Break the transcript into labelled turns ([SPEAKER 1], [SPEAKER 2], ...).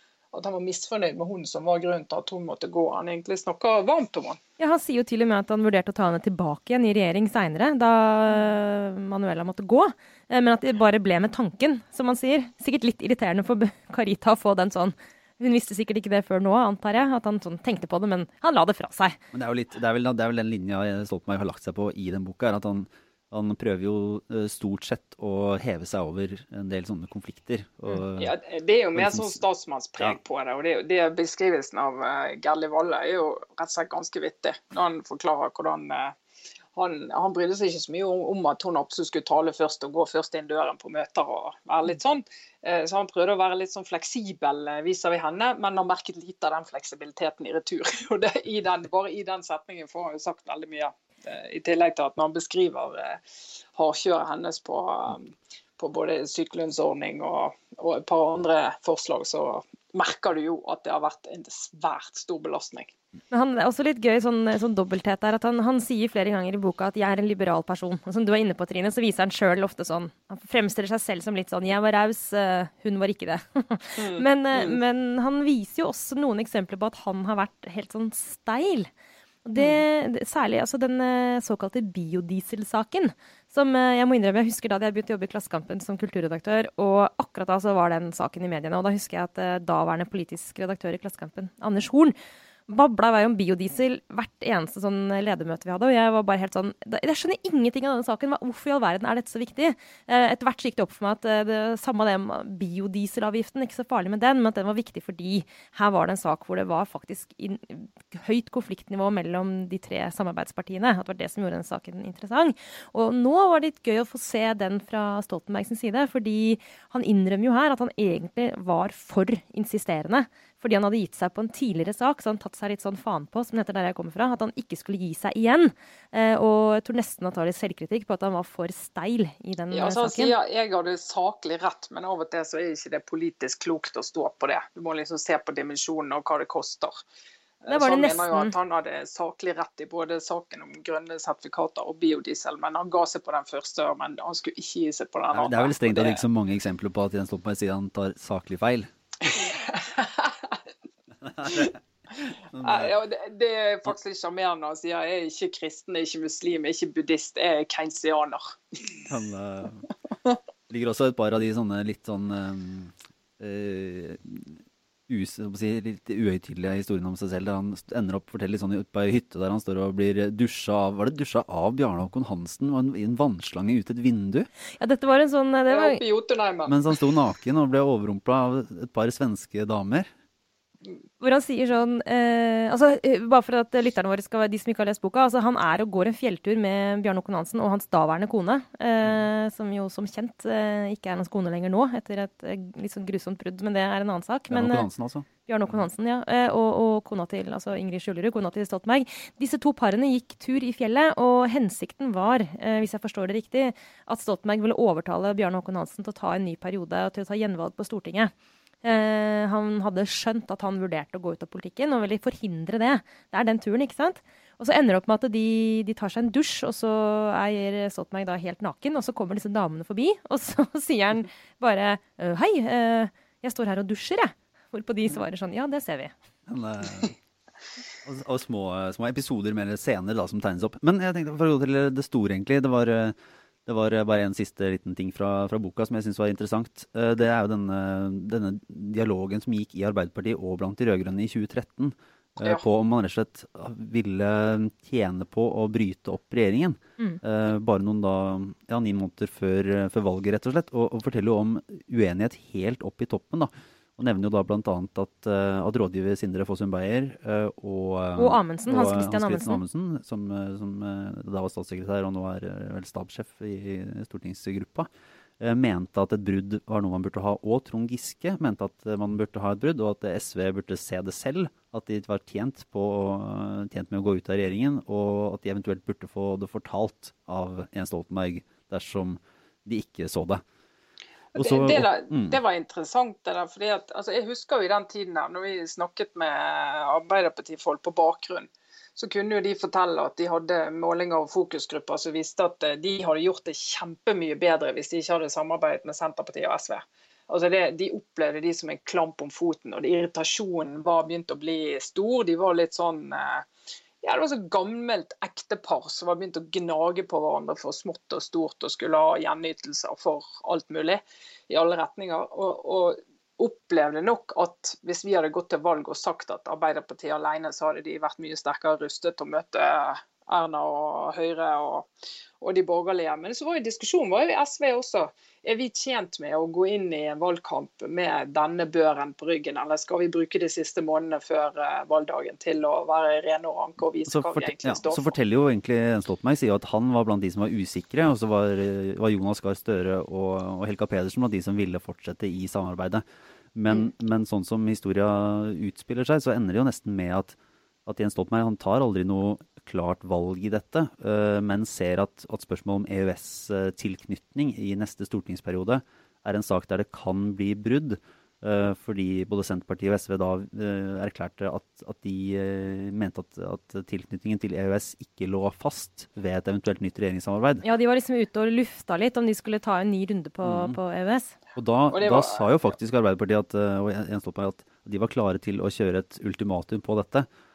[SPEAKER 1] at han var misfornøyd med hun som var grunnen til at hun måtte gå. Han egentlig snakka varmt om han.
[SPEAKER 2] Ja, Han sier jo til og med at han vurderte å ta henne tilbake igjen i regjering seinere, da Manuela måtte gå. Eh, men at det bare ble med tanken, som han sier. Sikkert litt irriterende for Carita å få den sånn. Hun visste sikkert ikke det før nå, antar jeg, at han sånn tenkte på det, men han la det fra seg.
[SPEAKER 3] Men det er, litt, det er, vel, det er vel, den linja Stoltenberg har lagt seg på i den boka, er at han han prøver jo eh, stort sett å heve seg over en del sånne konflikter.
[SPEAKER 1] Og, ja, det er jo mer liksom sånn statsmannspreg på det. og det, det Beskrivelsen av uh, Gerli Valle er jo rett og slett ganske vittig. Når han forklarer hvordan uh, han, han, brydde seg ikke så mye om, om, at hun absolutt skulle tale først og gå først inn døren på møter. og være litt sånn. Uh, så han prøvde å være litt sånn fleksibel vis-à-vis henne, men har merket lite av den fleksibiliteten i retur. og det, i den, Bare i den setningen får han jo sagt veldig mye. Eh, I tillegg til at han beskriver eh, hardkjøret hennes på, eh, på både sykelønnsordning og, og, et par andre forslag, så merker du jo at det har vært en svært stor belastning.
[SPEAKER 2] Men han, det er også litt gøy sånn, sånn dobbelthet der, at han, han, sier flere ganger i boka at 'jeg er en liberal person'. Og som du er inne på, Trine, så viser han sjøl ofte sånn Han fremstiller seg selv som litt sånn 'jeg var raus, hun var ikke det'. mm, men, mm. men, han viser jo også noen eksempler på at han har vært helt sånn steil. Det, det, særlig altså den uh, såkalte biodieselsaken. Som jeg må innrømme, jeg husker da jeg begynte å jobbe i Klassekampen som kulturredaktør, og akkurat da så var den saken i mediene. Og da husker jeg at daværende politisk redaktør i Klassekampen, Anders Horn, babla i vei om biodiesel hvert eneste sånn ledermøte vi hadde. Og jeg var bare helt sånn Jeg skjønner ingenting av denne saken. Hvorfor i all verden er dette så viktig? Eh, etter hvert gikk det opp for meg at eh, det, samme det med biodieselavgiften, ikke så farlig med den, men at den var viktig fordi her var det en sak hvor det var faktisk in, høyt konfliktnivå mellom de tre samarbeidspartiene. At det var det som gjorde den saken interessant. Og nå var det litt gøy å få se den fra Stoltenbergs side, fordi han innrømmer jo her at han egentlig var for insisterende fordi han hadde gitt seg på en tidligere sak, så han tatt seg litt sånn faen på, som det heter der jeg kommer fra, at han ikke skulle gi seg igjen. Eh, og jeg tror nesten han tar litt selvkritikk på at han var for steil i den
[SPEAKER 1] ja,
[SPEAKER 2] altså,
[SPEAKER 1] saken. Han sier jeg hadde saklig rett, men av og til så er ikke det politisk klokt å stå på det. Du må liksom se på dimensjonen og hva det koster.
[SPEAKER 2] Det var det
[SPEAKER 1] så han mener jo at han hadde saklig rett i både saken om grønne sertifikater og biodiesel, men han ga seg på den første, men han skulle ikke gi seg på den andre.
[SPEAKER 3] Det er vel strengt tatt ikke så mange eksempler på at Jens Stoltenberg sier han tar saklig feil.
[SPEAKER 1] ja, det, det, er faktisk litt sjarmerende å si at jeg er ikke kristen, jeg er ikke muslim, jeg er ikke buddhist, jeg er keynesianer.
[SPEAKER 3] Han uh, ligger også et par av de sånne litt sånn uh, us, si, litt uhøytidelige historiene om seg selv. Der han ender opp forteller sånn på ei hytte der han står og blir dusja av Var det dusja av Bjarne Håkon Hansen i en vannslange ut et vindu?
[SPEAKER 2] Ja, dette var en sånn det
[SPEAKER 1] var...
[SPEAKER 3] Mens han sto naken og ble overrumpla av et par svenske damer.
[SPEAKER 2] Hvor han sier sånn eh, altså, eh, Bare for at lytterne våre skal være de som ikke har lest boka. altså Han er og går en fjelltur med Bjarne Håkon Hansen og hans daværende kone. Eh, som jo som kjent eh, ikke er hans kone lenger nå, etter et eh, litt sånn grusomt brudd. Men det er en annen sak.
[SPEAKER 3] Bjarne Håkon Hansen, altså.
[SPEAKER 2] Bjarne Håkon Hansen, ja. Og, og, kona til altså Ingrid Skjulerud, kona til Stoltenberg. Disse to parene gikk tur i fjellet, og hensikten var, hvis jeg forstår det riktig, at Stoltenberg ville overtale Bjarne Håkon Hansen til å ta en ny periode og til å ta gjenvalg på Stortinget. Eh, han hadde skjønt at han vurderte å gå ut av politikken, og ville forhindre det. Det er den turen, ikke sant? Og så ender det opp med at de, de tar seg en dusj, og så er Stoltenberg da helt naken. Og så kommer disse damene forbi, og så sier han bare «Øh, Hei, øh, jeg står her og dusjer, jeg. Hvorpå de svarer sånn Ja, det ser vi.
[SPEAKER 3] Men, og, og små, små, episoder mer scener da, som tegnes opp. Men jeg tenkte for å gå til det store, egentlig. Det var det var eh, bare en siste liten ting fra, fra boka som jeg syns var interessant. Eh, det er jo denne, denne, dialogen som gikk i Arbeiderpartiet og blant de rød-grønne i 2013. Eh, ja. På om man rett og slett ville tjene på å bryte opp regjeringen. Mm. Bare noen da, ja, ni måneder før, før, valget, rett og slett. Og, og forteller jo om uenighet helt opp i toppen. da. Og nevner jo da bl.a. At, uh, at rådgiver Sindre Fossum Beyer og, og,
[SPEAKER 2] Amundsen, og Amundsen, Hans Christian Amundsen,
[SPEAKER 3] Amundsen som, som da var statssekretær og nå er vel stabssjef i, i stortingsgruppa, mente at et brudd var noe man burde ha. Og Trond Giske mente at man burde ha et brudd, og at SV burde se det selv. At de var tjent, på, tjent med å gå ut av regjeringen, og at de eventuelt burde få det fortalt av Jens Stoltenberg dersom de ikke så det.
[SPEAKER 1] Så, det, det, mm. det, var interessant. det der, fordi at, altså, Jeg husker jo i den tiden her, når vi snakket med Arbeiderpartifolk på bakgrunn, så kunne jo de fortelle at de hadde målinger og fokusgrupper som viste at eh, de hadde gjort det kjempemye bedre hvis de ikke hadde samarbeidet med Senterpartiet og SV. Altså det, De opplevde de som en klamp om foten, og irritasjonen var begynt å bli stor. De var litt sånn eh, ja, det var så gammelt ektepar som var begynt å gnage på hverandre for smått og stort og skulle ha gjenytelser for alt mulig i alle retninger. Og, og opplevde nok at hvis vi hadde gått til valg og sagt at Arbeiderpartiet alene, så hadde de vært mye sterkere rustet til å møte Erna og Høyre og, og de borgerlige. Men så var jo diskusjonen var jo i SV også. Er vi tjent med å gå inn i en valgkamp med denne børen på ryggen, eller skal vi bruke de siste månedene før uh, valgdagen til å være rene og ranke og vise hva vi egentlig ja, står
[SPEAKER 3] for? Så forteller jo egentlig Stoltenberg sier at han var blant de som var usikre, og så var, var Jonas Gahr Støre og, og, Helga Pedersen blant de som ville fortsette i samarbeidet. Men, mm. men sånn som historia utspiller seg, så ender det jo nesten med at, at Jens Stoltenberg han tar aldri noe klart valg i dette, eh, men ser at, at spørsmålet om EØS-tilknytning i neste stortingsperiode er en sak der det kan bli brudd. Uh, fordi både Senterpartiet og SV da erklærte at, at de mente at, at, tilknytningen til EØS ikke lå fast ved et eventuelt nytt regjeringssamarbeid.
[SPEAKER 2] Ja, de var liksom ute og lufta litt om de skulle ta en ny runde på, mm. på EØS.
[SPEAKER 3] Og da, og var, da, sa jo faktisk Arbeiderpartiet at, og Jens Stoltenberg at de var klare til å kjøre et ultimatum på dette.